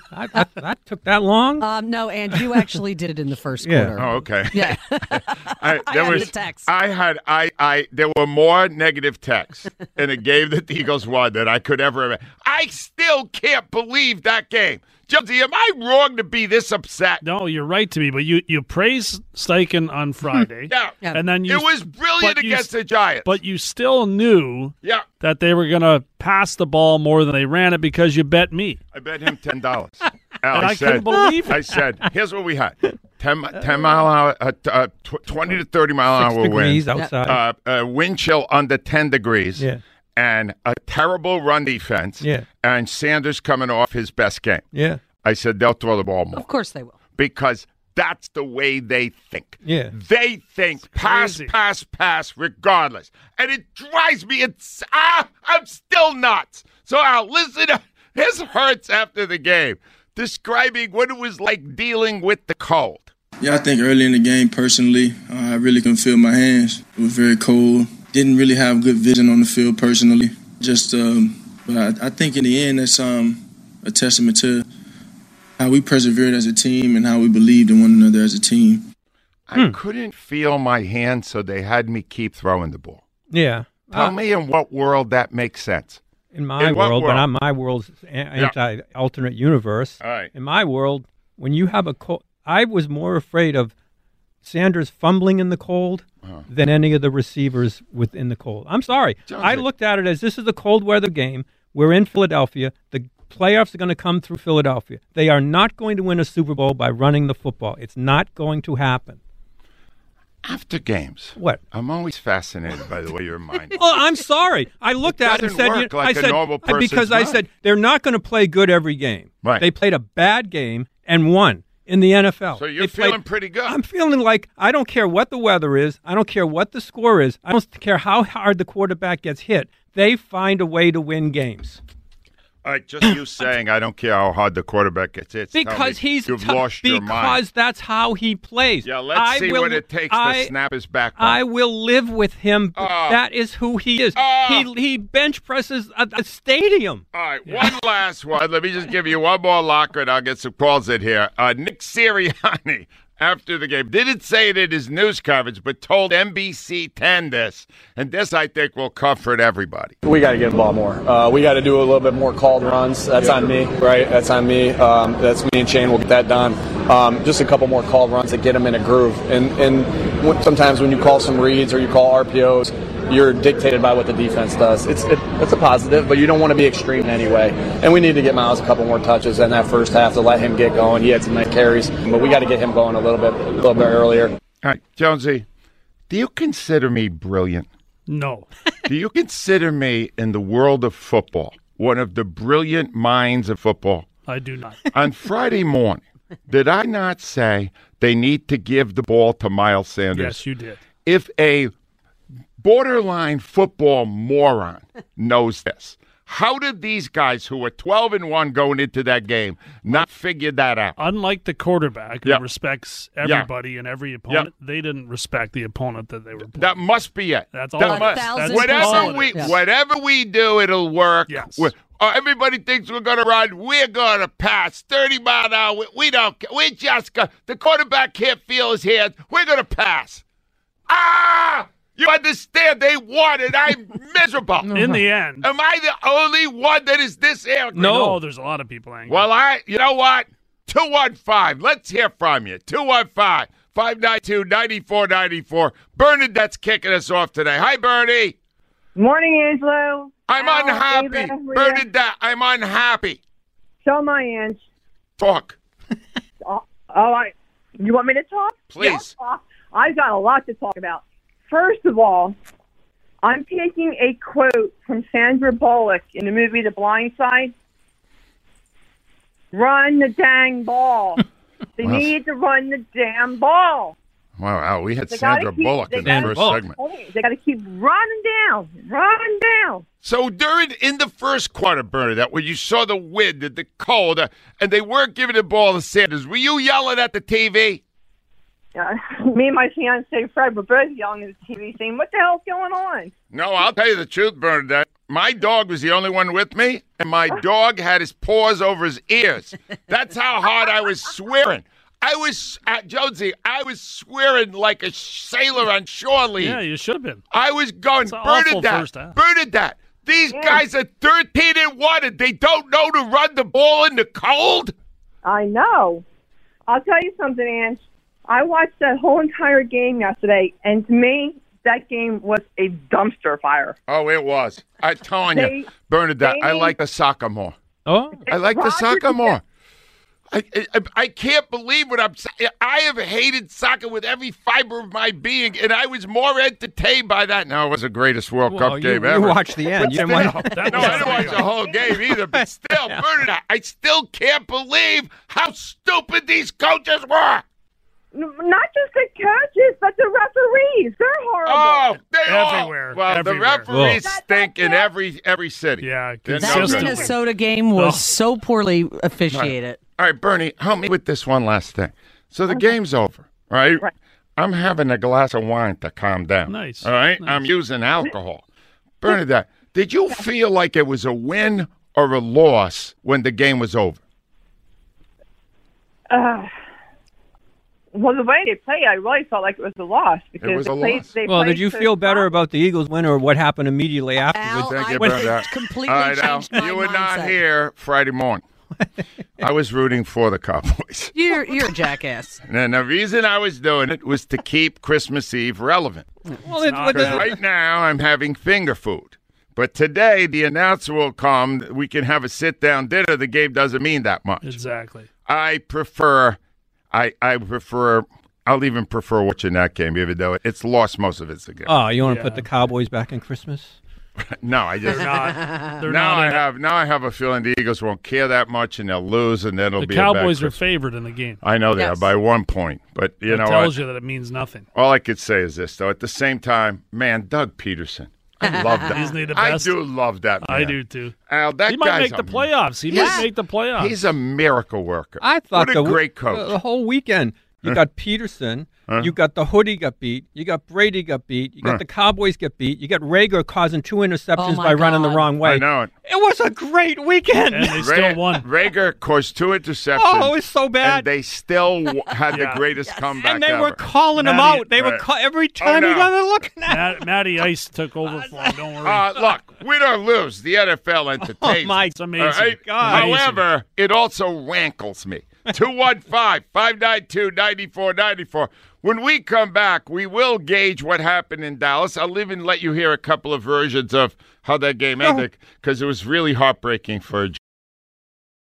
I, that, that took that long. Um, no, and you actually did it in the first Yeah. quarter. Oh, okay. Yeah. I, I there had was the text. I had I I there were more negative texts in a game that the Eagles won than I could ever have. I still can't believe that game. Jonesy, am I wrong to be this upset? No, you're right to be, but you you praise Steichen on Friday. Yeah. Yeah. And then you It was brilliant but you against s- the Giants. But you still knew yeah, that they were going to pass the ball more than they ran it because you bet me. I bet him ten dollars. And I couldn't believe it. I said, "Here's what we had: 10, 10 mile hour, uh, t- uh, twenty to thirty mile an Six hour degrees wind, outside. uh, uh, wind chill under ten degrees, Yeah. And a terrible run defense, Yeah. and Sanders coming off his best game." yeah. I said they'll throw the ball more of course they will. because that's the way they think. Yeah. They think pass, pass, pass, regardless. And it drives me. It's ah, I'm still nuts. So I'll listen to his hurts after the game, describing what it was like dealing with the cold. Yeah, I think early in the game, personally, uh, I really couldn't feel my hands. It was very cold. Didn't really have good vision on the field personally. Just, um, but I, I think in the end, that's um, a testament to how we persevered as a team and how we believed in one another as a team. I couldn't feel my hands, so they had me keep throwing the ball. Yeah. Tell Uh, me in what world that makes sense. in my in what world, but world? I'm my world's anti alternate universe. All right. In my world, when you have a cold, I was more afraid of Sanders fumbling in the cold Uh-huh. than any of the receivers within the cold. I'm sorry. I looked at it as this is a cold weather game. We're in Philadelphia. The playoffs are going to come through Philadelphia. They are not going to win a Super Bowl by running the football. It's not going to happen. After games, What? I'm always fascinated by the way your mind. Well, I'm sorry. I looked It at it and said, you- like I a said because person's I said they're not going to play good every game. Right. They played a bad game and won in the NFL. So you're They played- feeling pretty good. I'm feeling like I don't care what the weather is. I don't care what the score is. I don't care how hard the quarterback gets hit. They find a way to win games All right, just you saying I don't care how hard the quarterback gets hit. because he's you've tou- lost your mind. because that's how he plays. Yeah, let's I see will- what it takes I- to snap his backbone. I will live with him. Ah. that is who he is. Ah. he he bench presses a, a stadium. All right, one last one. Let me just give you one more locker, and I'll get some calls in here. Uh, Nick Sirianni, after the game, didn't say it in his news coverage, but told NBC 10 this, and this I think will comfort everybody. We got to get ball more. Uh, we got to do a little bit more called runs. That's on me, right? That's on me. Um, that's me and Shane will get that done. Um, just a couple more called runs that get them in a groove. And and sometimes when you call some reads or you call RPOs, you're dictated by what the defense does. It's it, it's a positive, but you don't want to be extreme in any way. And we need to get Miles a couple more touches in that first half to let him get going. He had some nice carries, but we got to get him going a little bit a little bit earlier. All right, Jonesy, do you consider me brilliant? No. do you consider me in the world of football one of the brilliant minds of football? I do not. On Friday morning, did I not say they need to give the ball to Miles Sanders? yes, you did. if a borderline football moron knows this, how did these guys who were 12 and 1 going into that game not figure that out? Unlike the quarterback who Yeah. respects everybody and every opponent, they didn't respect the opponent that they were playing. That must be it. That's all That must-. Thousand whatever we whatever we do, it'll work. Yes. Oh, everybody thinks we're going to run. We're going to pass 30 mile an hour. We, we don't. We just got the quarterback can't feel his hands. We're going to pass. Ah! You understand? They won, and I'm miserable. In the end, Am I the only one that is this angry? no, there's a lot of people angry. Well, I, you know what? 215. Let's hear from you. 215 592 9494. Bernadette's kicking us off today. Hi, Bernie. Morning, Angelo. I'm Al, unhappy. Ava, Rhea. Bernadette, I'm unhappy. Show my Ange. Talk. Oh, oh, I. You want me to talk? Please. Yeah. I've got a lot to talk about. First of all, I'm taking a quote from Sandra Bullock in the movie The Blind Side. Run the dang ball. they Wow. need to run the damn ball. Wow, wow, we had They Sandra keep- Bullock in the first Bullock. segment. They got to keep running down, running down. So during in the first quarter, Bernadette, when you saw the wind and the cold, uh, and they weren't giving the ball to Sanders, were you yelling at the TV? Uh, me and my fiance Fred were both yelling at the TV, saying, "What the hell's going on?" No, I'll tell you the truth, Bernadette. My dog was the only one with me, and my dog had his paws over his ears. That's how hard I was swearing. I was, uh, Jonesy, I was swearing like a sailor on shore leave. Yeah, you should have been. I was going, It's an awful Bernadette, first half. Bernadette, these guys are 13 and 1 and they don't know to run the ball in the cold? I know. I'll tell you something, Ange. I watched that whole entire game yesterday, and to me, that game was a dumpster fire. Oh, it was. I'm telling They- you, Bernadette, I like the soccer more. Oh, I like the Roger soccer more. I, I I can't believe what I'm saying. I have hated soccer with every fiber of my being, and I was more entertained by that. Now it was the greatest World well, Cup you, game you ever. watched the end. You didn't watch- no, I didn't watch the whole game either. But still, Bernadette, I still can't believe how stupid these coaches were. N- Not just the coaches, but the referees. They're horrible. Oh, they Everywhere, all. Well, everywhere. the referees Well- stink in every every city. Yeah, They're no That good. Minnesota game was Oh. so poorly officiated. All right, Bernie, help me with this one last thing. So the game's over, right? Right. I'm having a glass of wine to calm down. Nice. All right? Nice. I'm using alcohol. Bernadette, did you feel like it was a win or a loss when the game was over? Uh, well, the way they played, I really felt like it was a loss because was they a played, loss. They well, did you feel better strong. about the Eagles win or what happened immediately afterwards? Al, Thank I you, would Bernadette. completely All right, Al, changed my you were not here Friday morning. I was rooting for the Cowboys. You're you're a jackass. And the reason I was doing it was to keep Christmas Eve relevant. Well, it's, not but the- good. Right now, I'm having finger food. But today, the announcer will come. We can have a sit down dinner. The game doesn't mean that much. Exactly. I prefer, I I prefer, I'll even prefer watching that game, even though it's lost most of its game. oh, you want to put the Cowboys back in Christmas? no, I just. They're not. They're Now not. I have now I have a feeling the Eagles won't care that much and they'll lose and then it'll the be a bad Cowboys are Christmas. favored in the game. I know they are by one point, but you That know tells what? you that it means nothing. All I could say is this, though. At the same time, man, Doug Pederson, I love that. Isn't he the I do love that. Man. I do too. Al, that He might make the playoffs. He Yes. might make the playoffs. He's a miracle worker. I thought what a great coach. the whole weekend. You got Pederson. You got the hoodie got beat. You got Brady got beat. You got Huh. the Cowboys get beat. You got Rager causing two interceptions Oh, my by running the God. wrong way. I know it. It was a great weekend. and they Ra- still won. Rager caused two interceptions. oh, it was so bad. And they still w- had the greatest comeback And they ever. were calling him Matty- out. They were Right. ca- every time no. you got to looking at. Matt, Matty Ice took over for him. Don't worry. Uh, look, win or lose, the NFL entertains. Oh my it's amazing. All right? God. However, it also rankles me. 215 592 9494. When we come back, we will gauge what happened in Dallas. I'll even let you hear a couple of versions of how that game ended because it was really heartbreaking for.